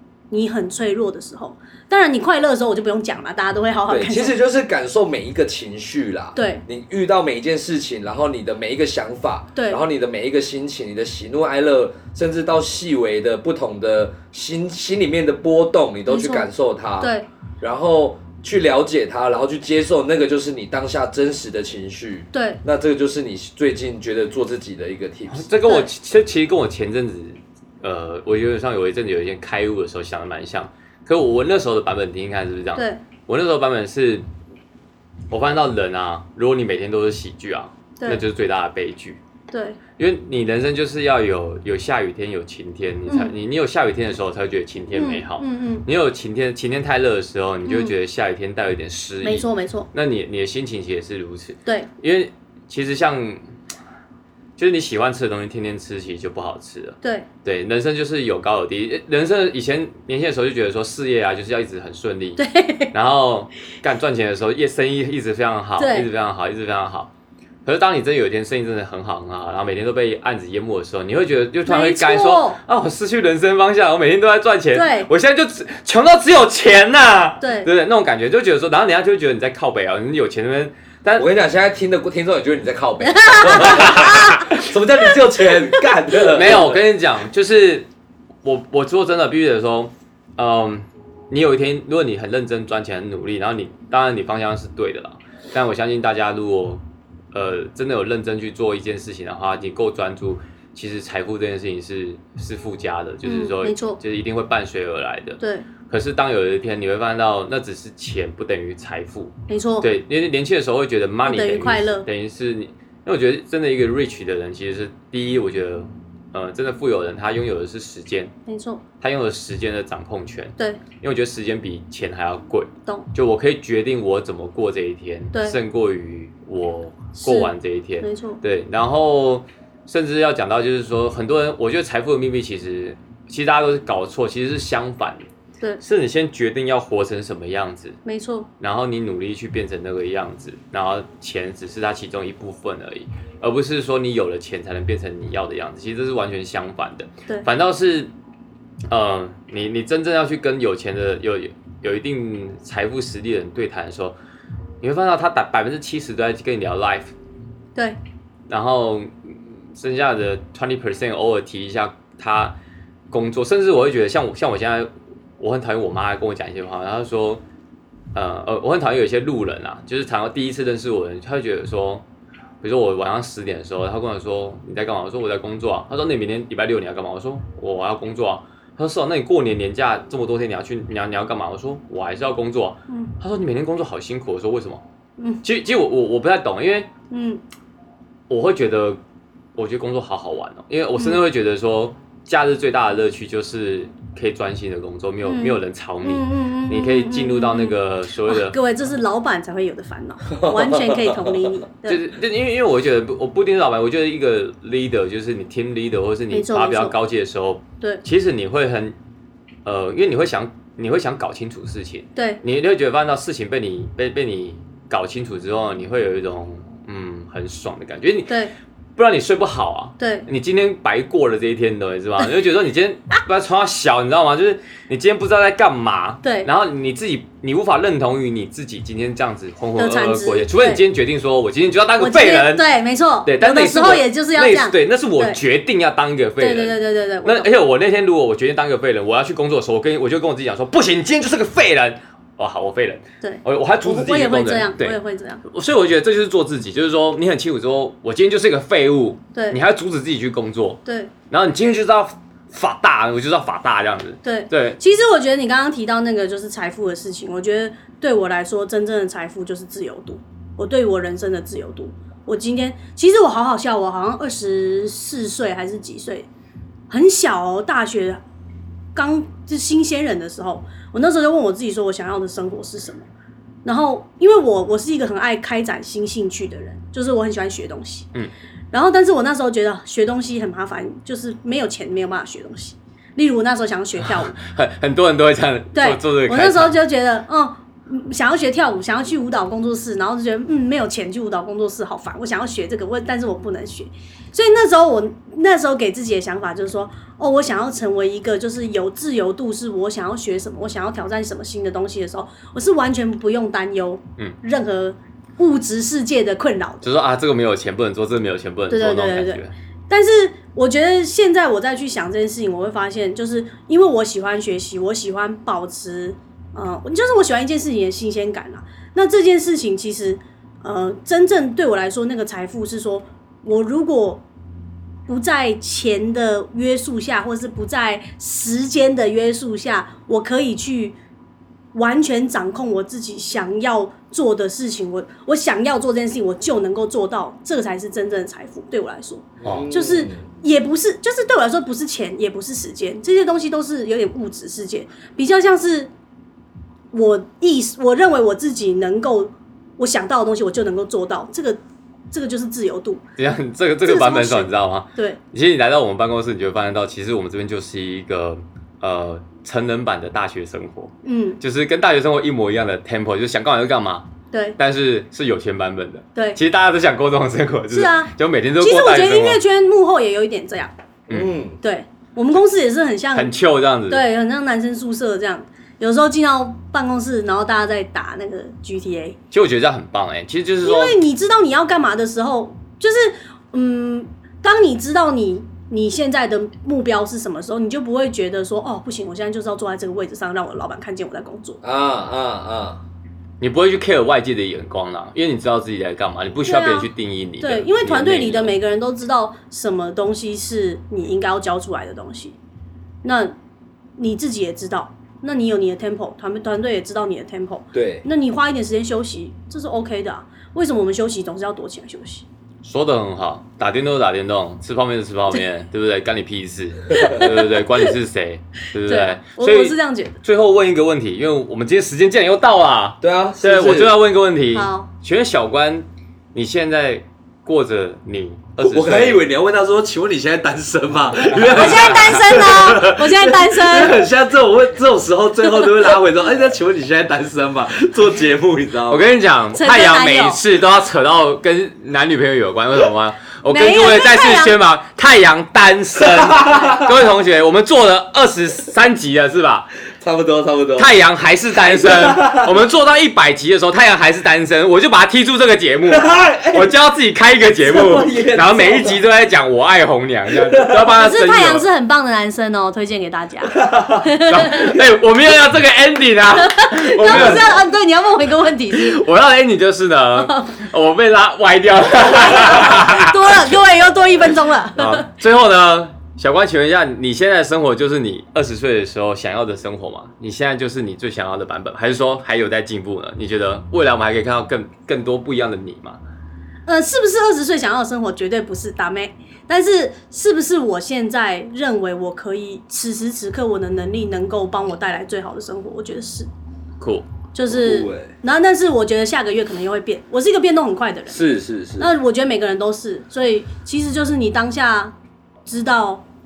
你很脆弱的时候。当然，你快乐的时候我就不用讲了，大家都会好好对，哦感受其。实就是感受每一个情绪啦。对你遇到每一件事情，然后你的每一个想法，对然后你的每一个心情，你的喜怒哀乐，甚至到细微的不同的心心里面的波动，你都去没错感受它，，啊对然后去了解它，然后去接受那个就是你当下真实的情绪。对，那这个就是你最近觉得做自己的一个 tips，这跟我对其其实其实跟我前阵子，呃，我有点像有一阵子有一些开悟的时候想的蛮像。可我我那时候的版本听听看是不是这样？对，我那时候版本是，我发现到人啊，如果你每天都是喜剧啊，对那就是最大的悲剧。对，因为你人生就是要有有下雨天有晴天，你才、嗯你你有下雨天的时候才会觉得晴天美好。嗯嗯你有晴天晴天太热的时候，你就会觉得下雨天带有一点诗意。嗯，没错没错，那你你的心情其实也是如此。对因为其实像，就是你喜欢吃的东西，天天吃其实就不好吃了。对对，人生就是有高有低。人生以前年轻的时候就觉得说事业啊，就是要一直很顺利，对，然后干赚钱的时候，业生意一直非常好，对一直非常好，一直非常好。可是当你真的有一天生意真的很好很好，然后每天都被案子淹没的时候，你会觉得就突然会该没说错啊，我失去人生方向，我每天都在赚钱，对我现在就只穷到只有钱呐、对对不对？那种感觉就觉得说，然后人家就会觉得你在靠北啊，你有钱那边我跟你讲，现在听的听众也觉得你在 靠背，什么叫你就钱干的？ 没有，我跟你讲，就是我我说真的，必须得说，嗯，你有一天，如果你很认真赚钱、很努力，然后你当然你方向是对的啦，但我相信大家如果呃真的有认真去做一件事情的话，你够专注，其实财富这件事情是是附加的，就是嗯说，没错就是一定会伴随而来的。对，可是当有一天你会发现到，那只是钱不等于财富，没错，对，因为年轻的时候会觉得 money 哦等于于快乐等于是你。因为我觉得真的一个 rich 的人，其实是第一，我觉得，呃，真的富有人他拥有的是时间，没错，他拥有时间的掌控权。对，因为我觉得时间比钱还要贵，懂，就我可以决定我怎么过这一天对，胜过于我过完这一天。没错，对，然后甚至要讲到就是说，很多人我觉得财富的秘密其实其实大家都是搞错，其实是相反的，对，是你先决定要活成什么样子，没错，然后你努力去变成那个样子，然后钱只是它其中一部分而已，而不是说你有了钱才能变成你要的样子。其实这是完全相反的，对反倒是，呃，你你真正要去跟有钱的有有一定财富实力的人对谈的时候，你会发现到他百百分之七十都在跟你聊 life，对，然后嗯剩下的 twenty percent 偶尔提一下他工作，甚至我会觉得像我像我现在，我很讨厌我妈跟我讲一些话，然后说，呃呃，我很讨厌有一些路人啊，就是常常第一次认识我的人，他会觉得说，比如说我晚上十点的时候，他跟我说你在干嘛？我说我在工作啊。他说那你明天礼拜六你要干嘛？我说我要工作啊。他说是啊，那你过年年假这么多天你要去你要你要干嘛？我说我还是要工作、啊。嗯他说你每天工作好辛苦。我说为什么？嗯其实其实我我我不太懂，因为。嗯，我会觉得，我觉得工作好好玩哦，因为我嗯甚至会觉得说，假日最大的乐趣就是可以专心的工作，没有、嗯没有人吵嗯你，嗯嗯，你可以进入到那个所谓的，各位，这是老板才会有的烦 恼，完全可以同理你。就对，是就因为因为我觉得不我不一定是老板，我觉得一个 leader 就是你 team leader 或是没你错发比没较错高阶的时候，对，其实你会很，呃，因为你会想你会想搞清楚事情，对，你你会觉得发现到事情被你被被你搞清楚之后，你会有一种嗯很爽的感觉，因为你对，不然你睡不好啊，对，你今天白过了这一天的，是吧？ 你就觉得说你今天不要穿到小，你知道吗？就是你今天不知道在干嘛，对然后你自己你无法认同于你自己今天这样子浑浑噩的产噩值过夜，除非你对今天决定说我今天就要当我个今废天人，对，没错，对，有但那的也是时候我也就是要那这也样。对，那是我对决定要当一个废对人，对对对对对，我那哎而懂且我那天如果我决定当一个废人，我要去工作的时候，我跟我就跟我自己讲说，不行，你今天就是个废人。哦，好，我废人，对，我我还阻止我自我己也去会工这作样，我也对，会这样，所以我觉得这就是做自己，就是说你很清楚说，我今天就是一个废物，对你还要阻止自己去工作，对然后你今天就是要法大，我就是要法大这样子。对。对，其实我觉得你刚刚提到那个就是财富的事情，我觉得对我来说，真正的财富就是自由度。我对我人生的自由度，我今天其实我好好笑，我好像二十四岁还是几岁，很小哦，大学刚是新鲜人的时候，我那时候就问我自己说，我想要的生活是什么？然后，因为我我是一个很爱开展新兴趣的人，就是我很喜欢学东西，嗯，然后但是我那时候觉得学东西很麻烦，就是没有钱，没有办法学东西。例如我那时候想要学跳舞，很很多人都会这样对 做做这个我开那时候场。就觉得，嗯，嗯想要学跳舞，想要去舞蹈工作室，然后就觉得，嗯，没有钱去舞蹈工作室好烦，我想要学这个，我但是我不能学，所以那时候我那时候给自己的想法就是说，哦，我想要成为一个就是有自由度，是我想要学什么，我想要挑战什么新的东西的时候，我是完全不用担忧，嗯，任何物质世界的困扰的。就说啊，这个没有钱不能做，这个没有钱不能做对那对种对感对觉。但是我觉得现在我再去想这件事情，我会发现，就是因为我喜欢学习，我喜欢保持，呃，就是我喜欢一件事情的新鲜感啦。那这件事情其实，呃，真正对我来说，那个财富是说，我如果不在钱的约束下，或是不在时间的约束下，我可以去完全掌控我自己想要做的事情。我我想要做这件事情，我就能够做到，这个才是真正的财富。对我来说，哦就是也不是，就是对我来说不是钱，也不是时间，这些东西都是有点物质世界，比较像是我意识，我认为我自己能够我想到的东西，我就能够做到。这个这个就是自由度，这样这个这这个个版本超少，神你知道吗？对其实你来到我们办公室，你就会发现到，其实我们这边就是一个呃成人版的大学生活，嗯，就是跟大学生活一模一样的 tempo，就是想干嘛就干嘛，对但是是有钱版本的。对。其实大家都想过这种生活，就是啊就每天都其过实我大觉学得音生乐活，圈幕后也有一点这样，嗯，对我们公司也是很像，很 chill 这样子。对，很像男生宿舍这样。有时候进到办公室，然后大家在打那个 GTA，其实我觉得这样很棒哎，其实就是因说，为你知道你要干嘛的时候，就是嗯，当你知道你你现在的目标是什么时候，你就不会觉得说哦，不行，我现在就是要坐在这个位置上，让我老板看见我在工作。啊啊啊啊，你不会去 care 外界的眼光啦，因为你知道自己在干嘛，你不需要对啊别人去定义你的。对，因为团队里的你内每个人都知道什么东西是你应该要交出来的东西，那你自己也知道，那你有你的 tempo，团团队也知道你的 tempo，对，那你花一点时间休息，这是 OK 的、啊。为什么我们休息总是要躲起来休息？容说的很好，打电动就打电动，吃泡面就吃泡面，对不对？干你屁事，对不对？管你是 谁，对不对？啊我所我是这以样觉得。最后问一个问题，因为我们今天时间竟然又到啦，对啊，对，是不我是就要问一个问题好，请问小关，你现在过着你二十我我还以为你要问他说，请问你现在单身吗？ 我现在单 身呢，我现在单身。很像这种问这种时候，最后都会拉回说，哎，那请问你现在单身吗？做节目你知道我吗？跟你讲，扯跟太阳男每友一次都要扯到跟男女朋友有关，为什么 吗？我跟没有各位跟再次太阳宣布，太阳单 身。各位同学，我们做了二十三集了，是吧？差不多差不多。太阳还是单 身。我们做到一百集的时候，太阳还是单身，我就把他踢出这个节 目。哎我就要自己开一个节这目么严，重啊然后每一集都在讲我爱红娘，这样子，都要帮他可生是太阳友。是很棒的男生哦，推荐给大家。然后哎、我没有要这个 ending 啊， 我那没不有是。要嗯，对，你要问我一个问 题是，我要的 ending 就是 呢，我被拉歪掉了。多了，各位又多一分钟了。 啊，最后呢，小关，请问一下，你现在的生活就是你二十岁的时候想要的生活吗？你现在就是你最想要的版本，还是说还有在进步呢？你觉得未来我们还可以看到更更多不一样的你吗？呃，是不是二十岁想要的生活绝对不是大妹？但是是不是我现在认为我可以此时此刻我的能力能够帮我带来最好的生活？我觉得是，酷，就是很酷欸，然后但是我觉得下个月可能又会变，我是一个变动很快的人。是是是，那我觉得每个人都是，所以其实就是你当下知道